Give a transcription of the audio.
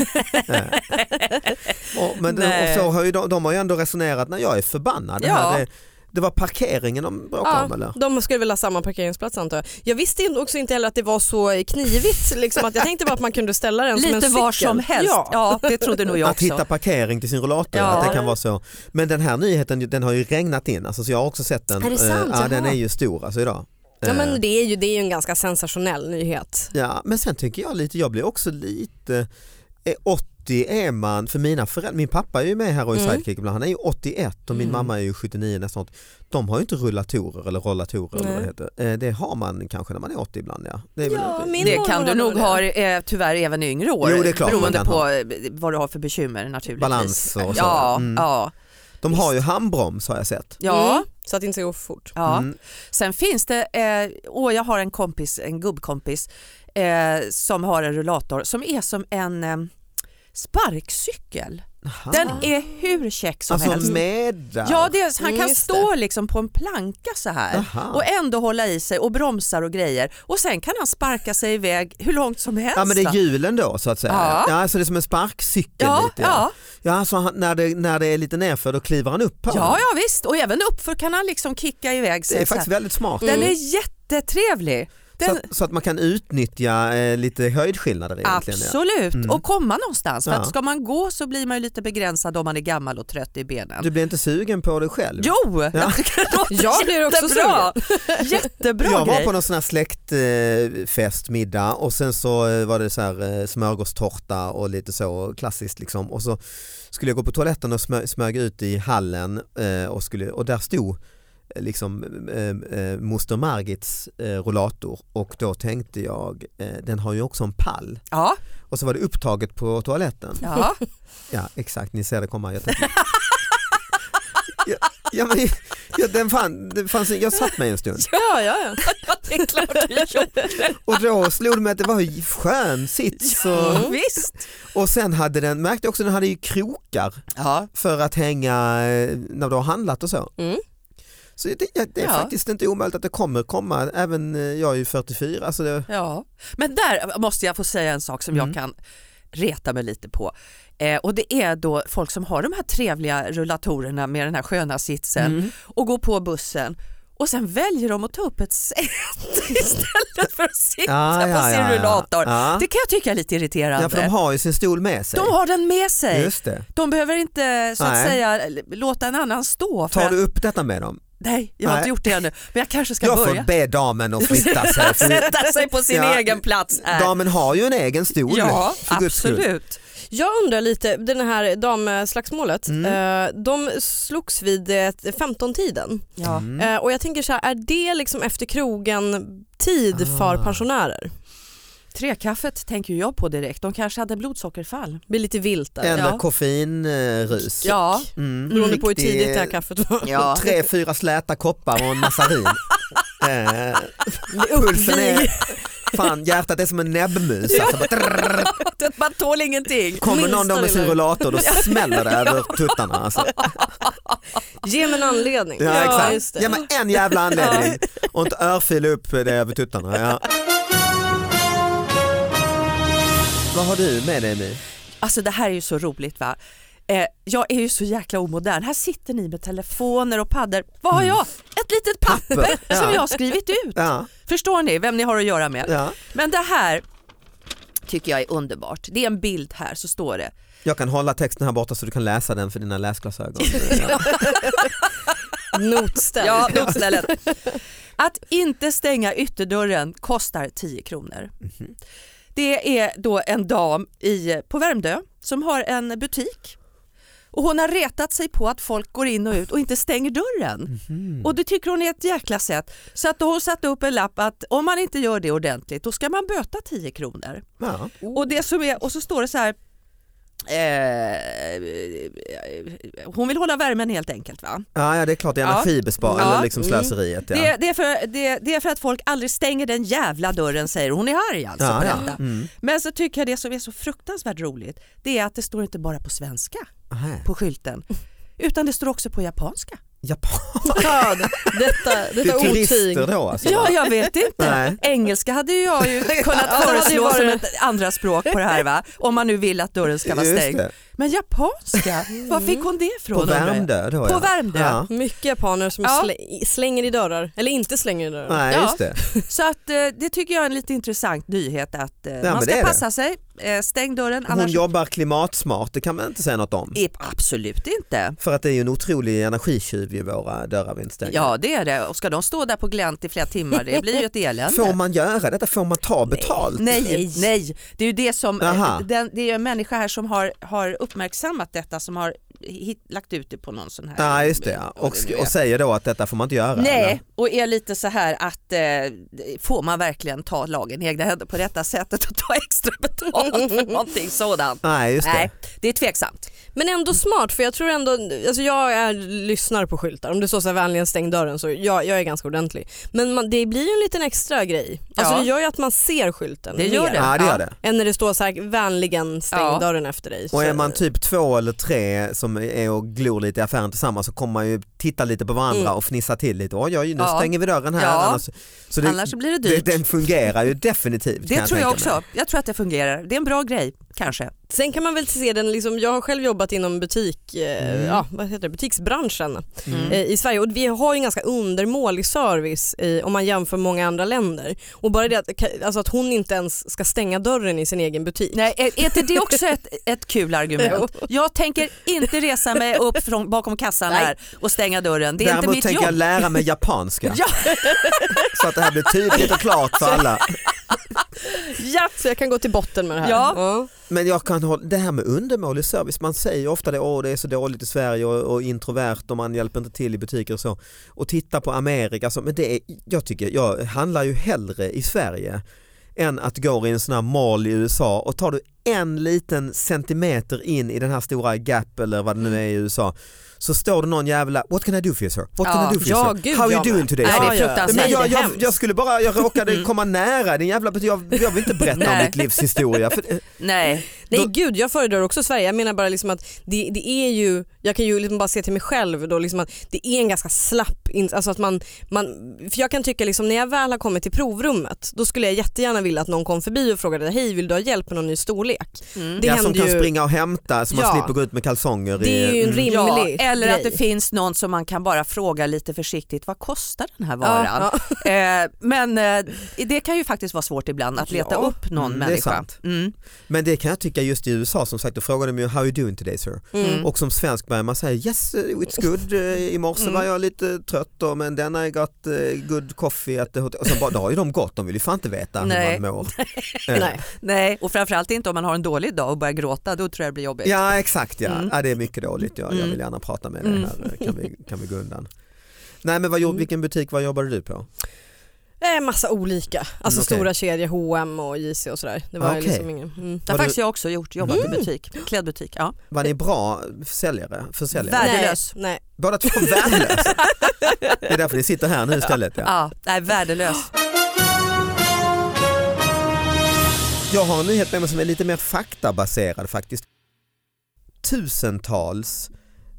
Nej. och, men, och Nej. så har ju de, de har ju ändå resonerat när jag är förbannad. Det, här, Ja. det, det var parkeringen de bråkade om eller? Ja, de skulle väl ha samma parkeringsplats antar jag. Jag visste inte- också inte heller att det var så knivigt, liksom, att jag tänkte bara att man kunde ställa den som en Lite cykel. var som helst. Ja. Ja. det trodde nog jag Att också. hitta parkering till sin rullator, Ja. att det kan vara så. Men den här nyheten den har ju regnat in, alltså, så jag har också sett den. Är det sant? Eh, ja, den Jaha. är ju stor alltså, idag. Ja, Eh, men det, är ju, det är ju en ganska sensationell nyhet. Ja, men sen tycker jag lite, jag blir också lite eh, 80 är man, för mina föräldrar, min pappa är ju med här och är Mm. sidekick ibland, han är ju 81 och min Mm. mamma är ju 79 nästan. 80. De har ju inte rullatorer eller rollatorer eller vad det heter. Eh, Det har man kanske när man är 80 ibland ja. Det är väl- Ja, min- Det kan mormor du nog hade ha eh, tyvärr även i yngre år Jo, det är klart man beroende kan på ha. eh, vad du har för bekymmer naturligtvis. Balans och så. Ja, Mm. ja, De har ju handbroms har jag sett. ja. Mm, så att det inte ska gå för fort. Ja. Mm. Sen finns det, eh, åh jag har en kompis, en gubbkompis eh, som har en rullator som är som en eh, sparkcykel. Aha. Den är hur käck som Ah. alltså helst. med där. Ja, det är, han Mm, kan just stå liksom på en planka så här Aha. och ändå hålla i sig och bromsar och grejer och sen kan han sparka sig iväg hur långt som helst. Ja men det är va? hjulen då så att säga. Ja. Ja. så det är som en sparkcykel ja, lite. ja. ja så han, när, det, när det är lite nerför då kliver han upp. här. Ja, ja visst och även uppför kan han liksom kicka iväg sig. det är så här. faktiskt väldigt smart. Den Mm. är jätte jättetrevlig. Den, Så, att, så att man kan utnyttja eh, lite höjdskillnader egentligen. ja. absolut, Mm. och komma någonstans. För Ja. att ska man gå så blir man ju lite begränsad om man är gammal och trött i benen. Du blir inte sugen på dig själv? Jo, jag tycker det låter Jag blir också jättebra. Jättebra jag var grej. på någon sån här släktfest, eh, middag och sen så eh, var det så här eh, smörgåstårta och lite så klassiskt liksom. Och så skulle jag gå på toaletten och smö- smög ut i hallen eh, och, skulle, och där stod eh, liksom eh, eh, moster Margits eh, rollator och då tänkte jag eh, den har ju också en pall Ja, och så var det upptaget på toaletten. ja. Ja exakt, ni ser det komma. Jag tänkte... ja, ja, men, ja, den fan, den fanns, jag satt mig en stund. Ja, ja, ja. det är klart du gjorde. Och då slog det mig att det var en skön sits. Och, Visst. och sen hade den, märkte jag också, den hade ju krokar Ja. för att hänga eh, när du har handlat och så. Mm. Så det, det är Ja. faktiskt inte omöjligt att det kommer komma, även eh, jag är ju 44. Alltså det, Ja, men där måste jag få säga en sak som Mm. jag kan reta mig lite på. Eh, och det är då folk som har de här trevliga rullatorerna med den här sköna sitsen Mm. och går på bussen och sen väljer de att ta upp ett säte istället för att sitta Ja, ja, på sin ja, ja. rullator. Ja. Det kan jag tycka är lite irriterande. Ja, för de har ju sin stol med sig. de har den med sig. Just det. De behöver inte så att Nej. säga låta en annan stå. För Tar du att, upp detta med dem? nej, jag har Nej. inte gjort det ännu. Men jag kanske ska Jag börja. får be damen att flytta sig. för- Sätta sig på sin Ja. egen plats här. Damen har ju en egen stol. Ja, för guds skull. absolut. Jag undrar lite, den här damslagsmålet, Mm. eh, de slogs vid eh, 15-tiden Ja. Mm. eh, och jag tänker så här, är det liksom efter krogen tid för Ah. pensionärer? Trekaffet tänker ju jag på direkt. De kanske hade blodsockerfall. blir lite vilt där. Eller Ja. koffeinrus. Ja, Mm. Beroende på hur Riktig- tidigt det här kaffet var. Ja. Alltså, Tre, fyra släta koppar och en massa vin. Eh, Det är pulsen är, uppvig- fan hjärtat är som en näbbmus. Alltså, bara trrrr. man tål ingenting. kommer någon då med sin lilla. rullator då smäller det över tuttarna. Alltså. Ge mig en anledning. Ja, just exakt. det. Ja, men en jävla anledning och inte örfil upp det över tuttarna. Ja. Vad har du med dig nu? Alltså det här är ju så roligt va. Eh, jag är ju så jäkla omodern. Här sitter ni med telefoner och paddor. Vad har jag? Ett litet papper Mm. Ja. som jag har skrivit ut. Ja, Förstår ni vem ni har att göra med? ja. Men det här tycker jag är underbart. Det är en bild här så står det. Jag kan hålla texten här borta så du kan läsa den för dina läsglasögon. Ja. Notställ. Ja, notstället. Att inte stänga ytterdörren kostar 10 kronor. Det är då en dam i, på Värmdö som har en butik och hon har retat sig på att folk går in och ut och inte stänger dörren. Och det tycker hon är ett jäkla sätt. Så att då har hon satt upp en lapp att om man inte gör det ordentligt då ska man böta 10 kronor. Ja. Och, det som är, och så står det så här eh, hon vill hålla värmen helt enkelt va? Ja, ja, det är klart det är Ja. energibesparing Ja. Mm. eller liksom slöseriet. Ja. Det, det, är för, det, det är för att folk aldrig stänger den jävla dörren säger hon. Hon är arg alltså ja, på ja. detta. Mm. Men så tycker jag det som är så fruktansvärt roligt det är att det står inte bara på svenska Aha. på skylten utan det står också på japanska. Japan. Ja, detta Det är detta otyg. turister då alltså? Ja, jag vet inte. Nej. Engelska hade ju jag ju kunnat Ja, det hade ju föreslå som varit- ett andra språk på det här va? Om man nu vill att dörren ska vara Just stängd. det. Men japanska, var fick hon det ifrån? På undrar jag? Värmdö då På Värmdö. Ja. Mycket japaner som Ja. slä- slänger i dörrar, eller inte slänger i dörrar. Nej Ja. just det. Så att, eh, det tycker jag är en lite intressant nyhet att eh, man det är ska det. passa sig. Eh, stäng dörren Hon annars jobbar klimatsmart, det kan man inte säga något om. I- Absolut inte. För att det är ju en otrolig energitjuv i våra dörrar vi inte stänger. Ja det är det. Och ska de stå där på glänt i flera timmar det blir ju ett elände. Får man göra detta? Får man ta betalt? Nej, nej, det är ju det som, eh, Aha. den, det är ju en människa här som har, har uppmärksammat detta som har hit, lagt ut det på någon sån här. Ja just det ja. och, vad det nu är. och säger då att detta får man inte göra. Nej, eller? och är lite så här att eh, får man verkligen ta lagen i egna händer på detta sättet och ta extra betalt för någonting sådant? Nej just det. Nej, det är tveksamt. Men ändå smart för jag tror ändå, alltså jag är, lyssnar på skyltar, om det står så här vänligen stäng dörren så jag, jag är ganska ordentlig. Men man, det blir ju en liten extra grej. Alltså Ja. det gör ju att man ser skylten Det gör mer det. Ja det gör Ja. det. Än när det står så här vänligen stäng Ja. dörren efter dig. Och Så- är man typ två eller tre som är och glor lite i affären tillsammans så kommer man ju titta lite på varandra Mm. och fnissa till lite. Oj, oj, nu Ja. stänger vi dörren här. Ja. Annars, så det, Annars blir det det, dyrt. den fungerar ju definitivt. kan Det tror jag tänka mig. också. Jag tror att det fungerar. Det är en bra grej, kanske. Sen kan man väl se den, liksom, jag har själv jobbat inom butik, eh, Mm. ja, vad heter det, butiksbranschen Mm. eh, i Sverige och vi har ju en ganska undermålig service i, om man jämför många andra länder. Och bara det att, ka- alltså att hon inte ens ska stänga dörren i sin egen butik. Nej, är, är inte det också ett, ett kul argument? Jag tänker inte resa mig upp från, bakom kassan Nej. här och stänga dörren. Det är Däremot inte mitt tänker jag jobb. lära mig japanska. Ja. Alltså, Så att det här blir tydligt och klart för alla. Japp, så jag kan gå till botten med det här. Ja. Men jag kan hålla, det här med undermålig service, man säger ju ofta det, åh det är så dåligt i Sverige och, och introvert och man hjälper inte till i butiker och så. Och titta på Amerika, så, men det är, jag tycker, jag handlar ju hellre i Sverige än att gå i en sån här mall i USA och tar du en liten centimeter in i den här stora Gap eller vad det nu är i USA så står det någon jävla, what can I do for you sir? What can Ja, I do for you ja, sir? gud, How are you jag med. doing today Nej, sir? det Men är fruktansvärt. jag, jag, hemskt. Mm. jag skulle bara, jag råkade komma nära din jävla bety- jag, jag vill inte berätta om Nej. mitt livs historia. För, Nej. Nej Då- gud, jag föredrar också Sverige. Jag menar bara liksom att det, det är ju, jag kan ju liksom bara se till mig själv då liksom att det är en ganska slapp, in, alltså att man, man, för jag kan tycka liksom när jag väl har kommit till provrummet då skulle jag jättegärna vilja att någon kom förbi och frågade hej vill du ha hjälp med någon ny storlek? Mm. Det ja, som händer kan ju- springa och hämta så man Ja. slipper gå ut med kalsonger. Det är i, ju en mm. rimlig Ja, eller att det grej. finns någon som man kan bara fråga lite försiktigt, vad kostar den här varan? Ja, ja. Eh, men eh, det kan ju faktiskt vara svårt ibland att leta Ja. upp någon Mm, det är människa. sant. Mm. Men det kan jag tycka just i USA som sagt, då frågade de ju how you doing today sir? Mm. Och som svensk börjar man säga yes eh, it's good, Eh, i morse Mm. var jag lite trött och, men then I got eh, good coffee at the hotel. Och sen bara, då har ju de gått, de vill ju fan inte veta Nej. hur man mår. Eh, Nej. Nej, och framförallt inte om man har en dålig dag och börjar gråta, då tror jag det blir jobbigt. Ja exakt ja, Mm. ja det är mycket dåligt, jag, jag Mm. vill gärna prata med dig Mm. här, Eh, kan vi, kan vi gå undan. Nej men vad, Mm. gjorde- vilken butik, vad jobbade du på? Eh, massa olika, alltså Mm, okej. stora kedjor, H&M och JC och sådär. Det var Ah, okej. liksom ingen, mm. Det Var har faktiskt jag också gjort, jobbat Mm. i butik, klädbutik. Ja. Var ni bra säljare? Försäljare? Vär- Värdelös. Nej, nej. Båda två värdelösa. Det är därför ni sitter här nu istället. Ja. Ja, nej, värdelös. Jag har en nyhet med mig som är lite mer faktabaserad faktiskt. Tusentals